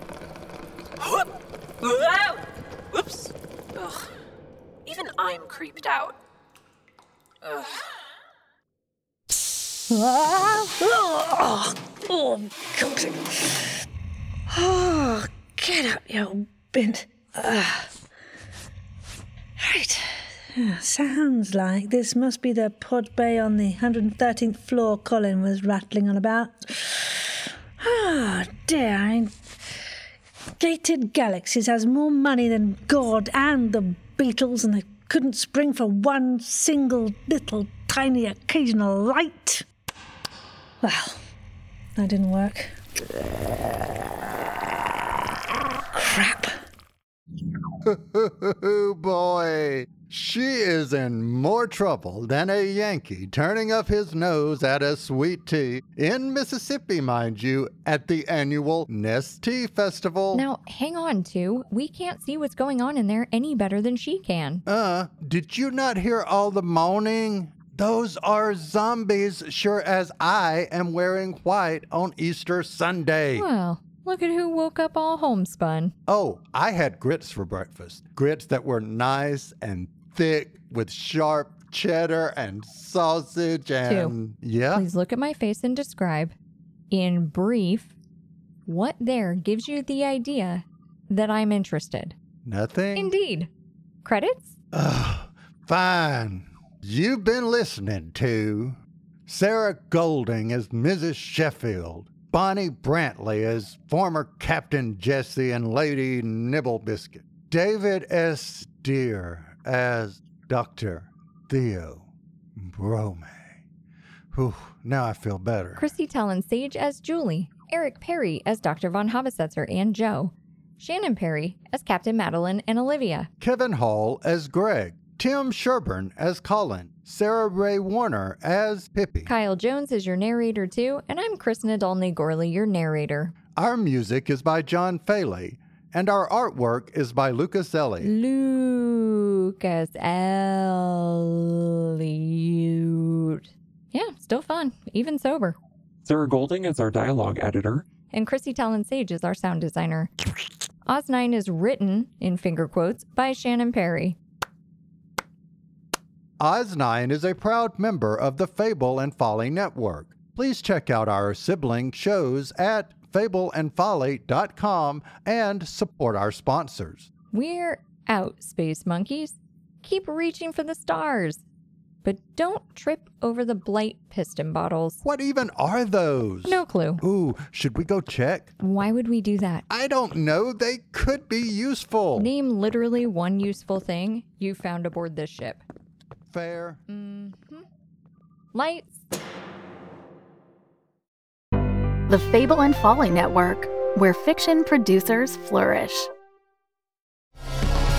Whoop. Whoa. Oops. Ugh. Even I'm creeped out. Ugh. oh, God. Oh, get out, you bint. Ah. Right. Ah, Sounds like this must be the pod bay on the 113th floor Colin was rattling on about. Ah, dear. I- Gated Galaxies has more money than God and the Beatles, and they couldn't spring for one single little tiny occasional light. Well, That didn't work. Boy, she is in more trouble than a Yankee turning up his nose at a sweet tea in Mississippi, mind you, at the annual Nest Tea Festival. Now, hang on, too. We can't see what's going on in there any better than she can. Uh, did you not hear all the moaning? Those are zombies, sure as I am wearing white on Easter Sunday. Well, look at who woke up all homespun. Oh, I had grits for breakfast. Grits that were nice and thick with sharp cheddar and sausage and. Yeah? Please look at my face and describe, in brief, what there gives you the idea that I'm interested. Nothing? Indeed. Credits? Fine. You've been listening to Sarah Golding as Mrs. Sheffield, Bonnie Brantley as former Captain Jesse and Lady Nibble Biscuit, David S. Deer as Dr. Theo Brome. Whew, now I feel better. Christy Tallon Sage as Julie, Eric Perry as Dr. Von Habisetzer and Joe, Shannon Perry as Captain Madeline and Olivia, Kevin Hall as Greg, Tim Sherburn as Colin, Sarah Ray Warner as Pippi. Kyle Jones is your narrator too, and I'm Chris Nadolny Gorley, your narrator. Our music is by John Faley, and our artwork is by Lucas Ellie. Lucas Elliot. Yeah, still fun, even sober. Sarah Golding is our dialogue editor. And Chrissy Tallon Sage is our sound designer. Oz9 is written, in finger quotes, by Shannon Perry. Oz9 is a proud member of the Fable and Folly Network. Please check out our sibling shows at fableandfolly.com and support our sponsors. We're out, space monkeys. Keep reaching for the stars. But don't trip over the blight piston bottles. What even are those? No clue. Ooh, should we go check? Why would we do that? I don't know. They could be useful. Name literally one useful thing you found aboard this ship. Fair. hmm Lights. The Fable and Folly Network, where fiction producers flourish.